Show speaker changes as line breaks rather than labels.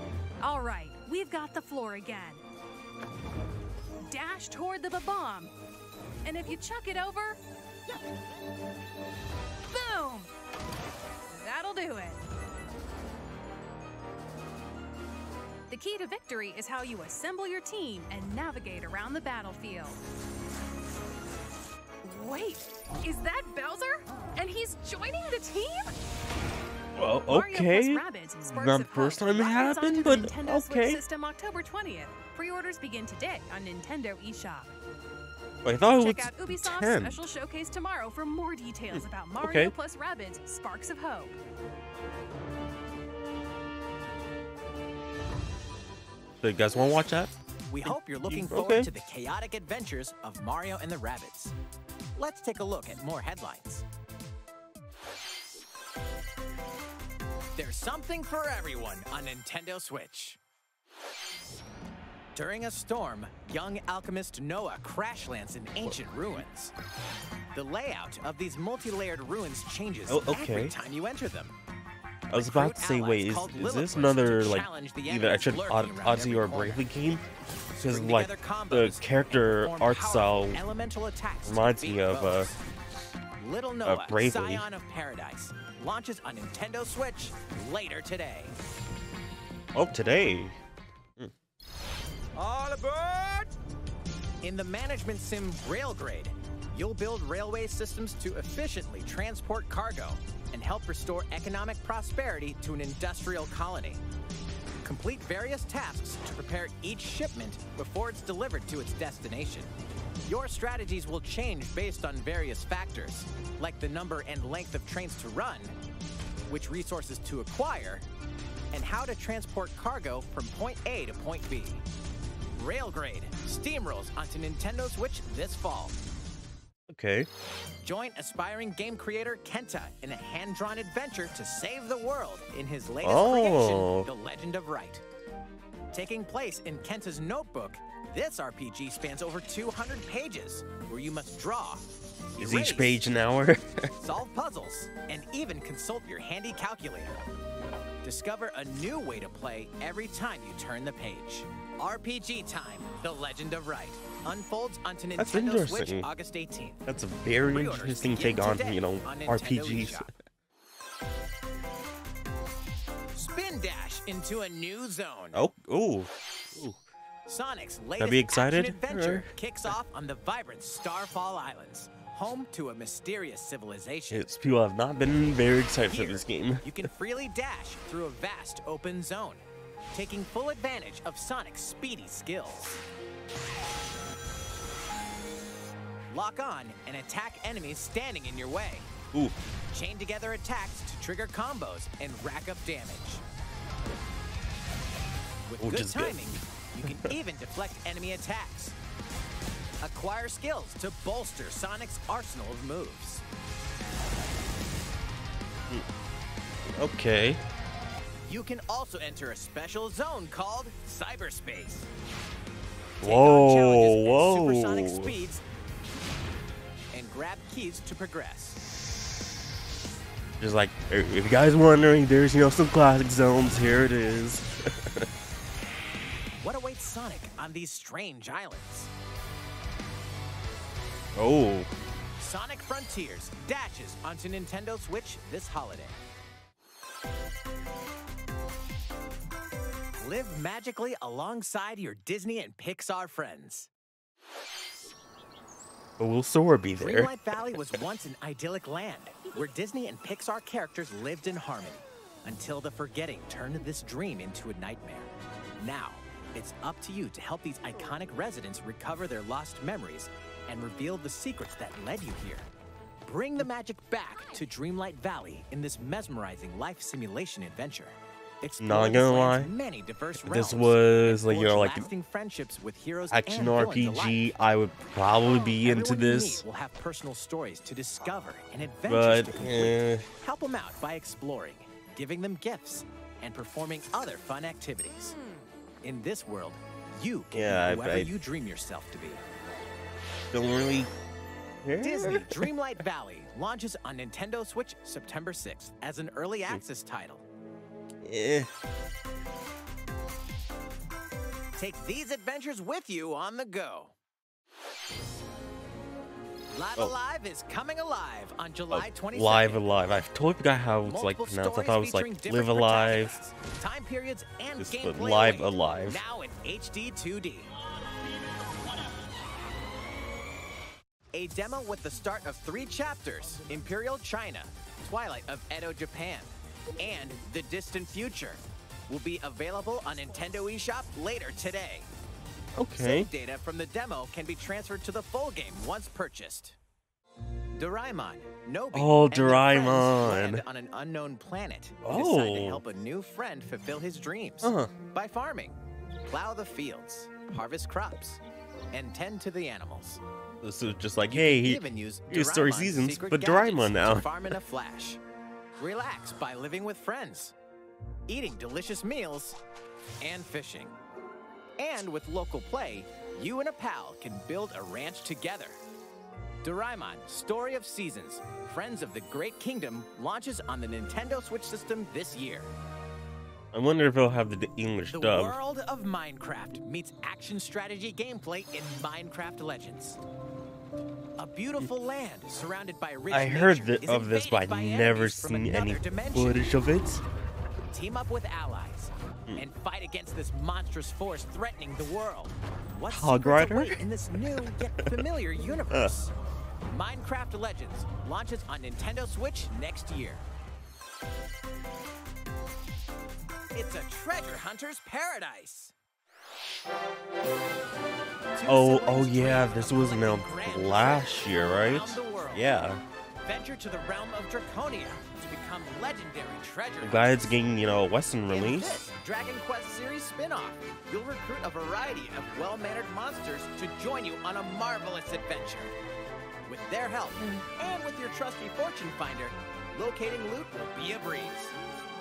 All right, we've got the floor again. Dash toward the bomb. And if you chuck it over, boom! That'll do it. The key to victory is how you assemble your team and navigate around the battlefield. Wait, is that Bowser? And he's joining the team?
Well, okay.
Rabbids,
Not the first time it happened, but
Nintendo Switch
okay.
system October 20th. Pre-orders begin today on Nintendo eShop.
I thought it was
Check out Ubisoft's
10.
special showcase tomorrow for more details about Mario
okay.
plus Rabbids Sparks of Hope.
So you guys want to watch that?
We hope you're looking
okay.
forward to the chaotic adventures of Mario and the Rabbids. Let's take a look at more headlines. There's something for everyone on Nintendo Switch. During a storm, young alchemist Noah crash lands in ancient ruins. The layout of these multi-layered ruins changes
Oh,
every time you enter them.
I was about to say, wait, is, is this another like either Od- Odyssey or. Bravely game? Because like the character art style
elemental attacks
reminds me of, uh.
Little Noah,
Bravely.
Scion of Paradise, launches on Nintendo Switch later today.
oh today.
All aboard! In the management sim Railgrade, you'll build railway systems to efficiently transport cargo and help restore economic prosperity to an industrial colony. Complete various tasks to prepare each shipment before it's delivered to its destination. Your strategies will change based on various factors, like the number and length of trains to run, which resources to acquire, and how to transport cargo from point A to point B. Railgrade steamrolls onto Nintendo Switch this fall.
Okay.
Join aspiring game creator Kenta in a hand-drawn adventure to save the world in his latest
Oh.
creation, The Legend of Wright. Taking place in Kenta's notebook, this RPG spans over 200 pages, where you must draw,
Is
erase,
each page an hour?
solve puzzles, and even consult your handy calculator. Discover a new way to play every time you turn the page. RPG Time, The Legend of Wright, unfolds onto
That's
Nintendo Switch. August 18th.
That's a very interesting take on you know
on
RPGs.
Spin dash into a new zone.
Oh, ooh, ooh.
Sonic's latest
be excited,
adventure kicks off on the vibrant Starfall Islands, home to a mysterious civilization.
It's people have not been very excited for this game.
you can freely dash through a vast open zone, taking full advantage of Sonic's speedy skills. Lock on and attack enemies standing in your way.
Ooh,
Chain together attacks to trigger combos and rack up damage. With
Which
good
is good.
timing, you can even deflect enemy attacks. Acquire skills to bolster Sonic's arsenal of moves. Hmm.
okay.
You can also enter a special zone called cyberspace. Take
Whoa, whoa.
supersonic speeds and grab keys to progress.
Just like, if you guys wondering, there's you know some classic zones. Here it is.
What awaits Sonic on these strange islands?
Oh,
Sonic Frontiers dashes onto Nintendo Switch this holiday. Live magically alongside your Disney and Pixar friends.
But will Sora be there?
Dreamlight Valley was once an idyllic land where Disney and Pixar characters lived in harmony until the forgetting turned this dream into a nightmare. Now, it's up to you to help these iconic residents recover their lost memories and reveal the secrets that led you here. Bring the magic back to Dreamlight Valley in this mesmerizing life simulation adventure. Explore
Not gonna lie,
many diverse
if this was, like, you know, like,
lasting friendships with heroes
Action
and villains alike.
RPG, I would probably be into
Everyone you
this.
meet will have personal stories to discover and adventures
But,
to complete.
eh.
Help them out by exploring, giving them gifts, and performing other fun activities. In this world, you can
Yeah,
be whoever
I-
you dream yourself to be.
Don't really.
Disney Dreamlight Valley launches on Nintendo Switch September 6th as an early access title.
Eh.
Take these adventures with you on the go. Live
Oh.
Alive is coming alive on
Oh,
July 22nd.
Live Alive. I totally forgot how it's like pronounced. I thought it was like Live Alive.
Time periods and
Just
gameplay
Live. Alive.
Now in HD 2D. A demo with the start of three chapters: Imperial China, Twilight of Edo Japan, and The Distant Future will be available on Nintendo eShop later today.
Okay.
Save data from the demo can be transferred to the full game once purchased. Doraemon, Nobi,
Oh, Doraemon.
land on an unknown planet and decide to
Oh.
help a new friend fulfill his dreams
Huh.
by farming, plow the fields, harvest crops, and tend to the animals.
This is just like, hey, he, here's story seasons, but Doraemon now.
Farm in a flash. Relax by living with friends, eating delicious meals, and fishing. And with local play, you and a pal can build a ranch together. Doraemon Story of Seasons Friends of the Great Kingdom launches on the Nintendo Switch system this year.
I wonder if it'll have the English
The
dub.
world of Minecraft meets action strategy gameplay in Minecraft Legends. A beautiful land surrounded by rich
I heard th- of this, but
invaded by
I never seen any
dimension.
footage of it.
Team up with allies
Hmm.
and fight against this monstrous force threatening the world. What
Hog Rider?
in this new yet familiar universe? Minecraft Legends launches on Nintendo Switch next year. It's a treasure hunter's paradise. Two
Oh,
siblings
oh yeah, this was
building
announced last year, right?
around the world.
Yeah.
Venture to the realm of Draconia to become legendary treasure
I'm glad it's getting, you know, a Western release.
this Dragon Quest series spin-off, you'll recruit a variety of well-mannered monsters to join you on a marvelous adventure. With their help, hmm. and with your trusty fortune finder, locating loot will be a breeze.